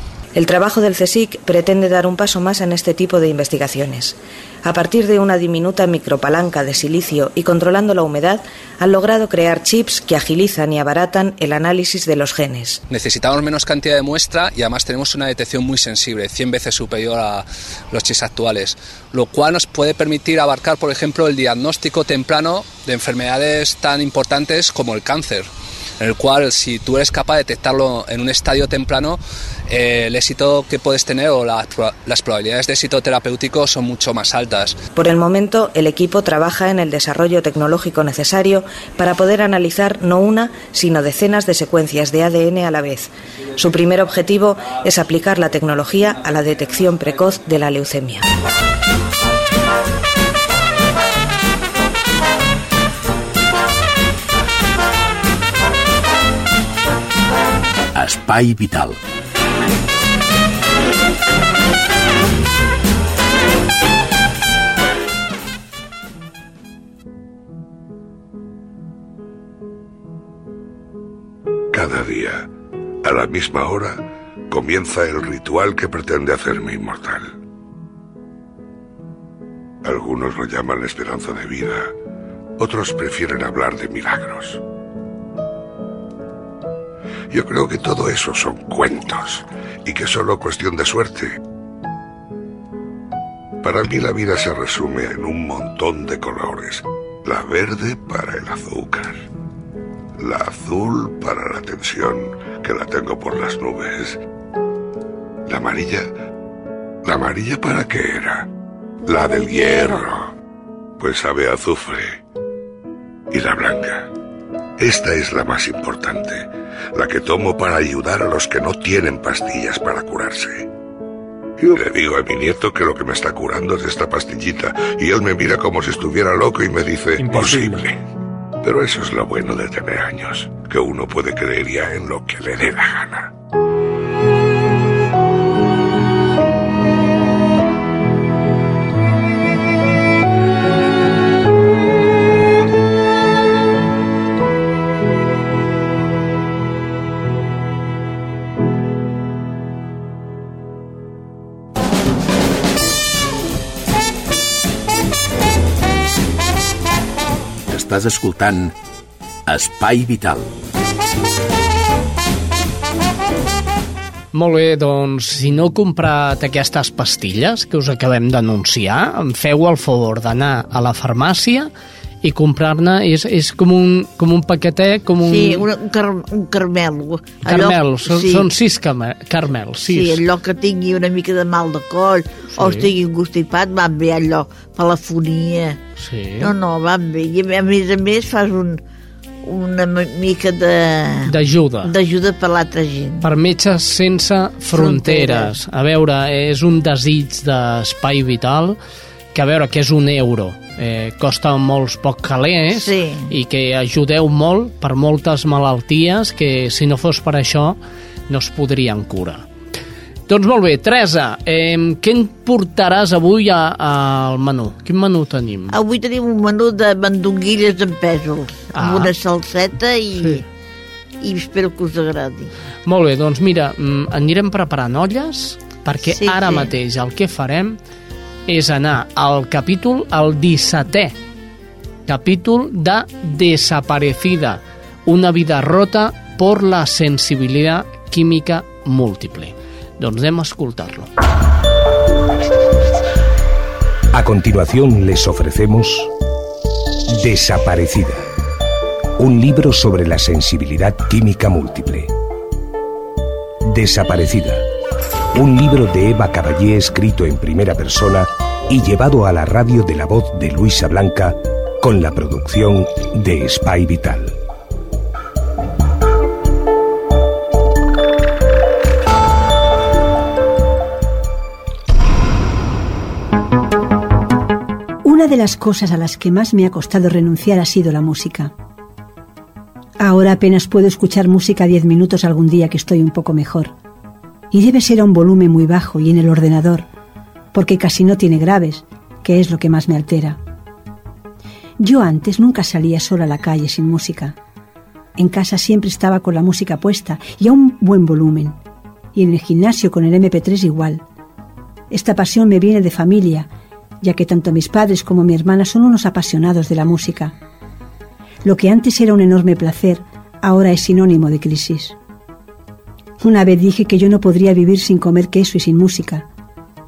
El trabajo del CSIC pretende dar un paso más en este tipo de investigaciones. A partir de una diminuta micropalanca de silicio y controlando la humedad, han logrado crear chips que agilizan y abaratan el análisis de los genes. Necesitamos menos cantidad de muestra y además tenemos una detección muy sensible, 100 veces superior a los chips actuales, lo cual nos puede permitir abarcar, por ejemplo, el diagnóstico temprano de enfermedades tan importantes como el cáncer en el cual si tú eres capaz de detectarlo en un estadio temprano, el éxito que puedes tener o la- las probabilidades de éxito terapéutico son mucho más altas. Por el momento, el equipo trabaja en el desarrollo tecnológico necesario para poder analizar no una, sino decenas de secuencias de ADN a la vez. Su primer objetivo es aplicar la tecnología a la detección precoz de la leucemia. Espai vital. Cada día, a la misma hora, comienza el ritual que pretende hacerme inmortal. Algunos lo llaman esperanza de vida, otros prefieren hablar de milagros. Yo creo que todo eso son cuentos y que es solo cuestión de suerte. Para mí la vida se resume en un montón de colores. La verde para el azúcar, la azul para la tensión, que la tengo por las nubes. La amarilla. ¿La amarilla para qué era? La del hierro. Pues sabe azufre. Y la blanca. Esta es la más importante, la que tomo para ayudar a los que no tienen pastillas para curarse. Yo le digo a mi nieto que lo que me está curando es esta pastillita y él me mira como si estuviera loco y me dice imposible. Pero eso es lo bueno de tener años, que uno puede creer ya en lo que le dé la gana. Estàs escoltant Espai Vital. Molt bé, doncs, si no heu comprat aquestes pastilles que us acabem d'anunciar, feu el favor d'anar a la farmàcia i comprar-ne, és, és com, un, com un paquetet, com un... Sí, un, un, car un carmel. Carmel, són, sí, són sis carmels, Sí, sis. allò que tingui una mica de mal de coll sí. o estigui constipat, van bé allò, palafonia. Sí. No, no, van bé. I a més a més fas un, una mi- mica de... D'ajuda. D'ajuda per l'altra gent. Per Metges Sense Fronteres. A veure, és un desig d'espai vital que a veure, que és un euro. Eh, costa molts poc calés Sí. i que ajudeu molt per moltes malalties que si no fos per això no es podrien curar. Doncs molt bé, Teresa, eh, què en portaràs avui a- al menú? Quin menú tenim? Avui tenim un menú de mandonguilles amb pèsols, Ah. amb una salseta i, Sí. i espero que us agradi. Molt bé, doncs mira, mm, anirem preparant olles perquè Sí, ara sí. mateix el que farem és anar al capítol, al 17è capítol de Desaparecida, una vida rota por la sensibilidad química múltiple. Doncs anem a. A continuación les ofrecemos Desaparecida, un libro sobre la sensibilidad química múltiple. Desaparecida, un libro de Eva Caballé escrito en primera persona y llevado a la radio de la voz de Luisa Blanca con la producción de Spy Vital. Una de las cosas a las que más me ha costado renunciar ha sido la música. Ahora apenas puedo escuchar música 10 minutos algún día que estoy un poco mejor. Y debe ser a un volumen muy bajo y en el ordenador, porque casi no tiene graves, que es lo que más me altera. Yo antes nunca salía sola a la calle sin música. En casa siempre estaba con la música puesta y a un buen volumen. Y en el gimnasio con el MP3 igual. Esta pasión me viene de familia, ya que tanto mis padres como mi hermana son unos apasionados de la música. Lo que antes era un enorme placer, ahora es sinónimo de crisis. Una vez dije que yo no podría vivir sin comer queso y sin música.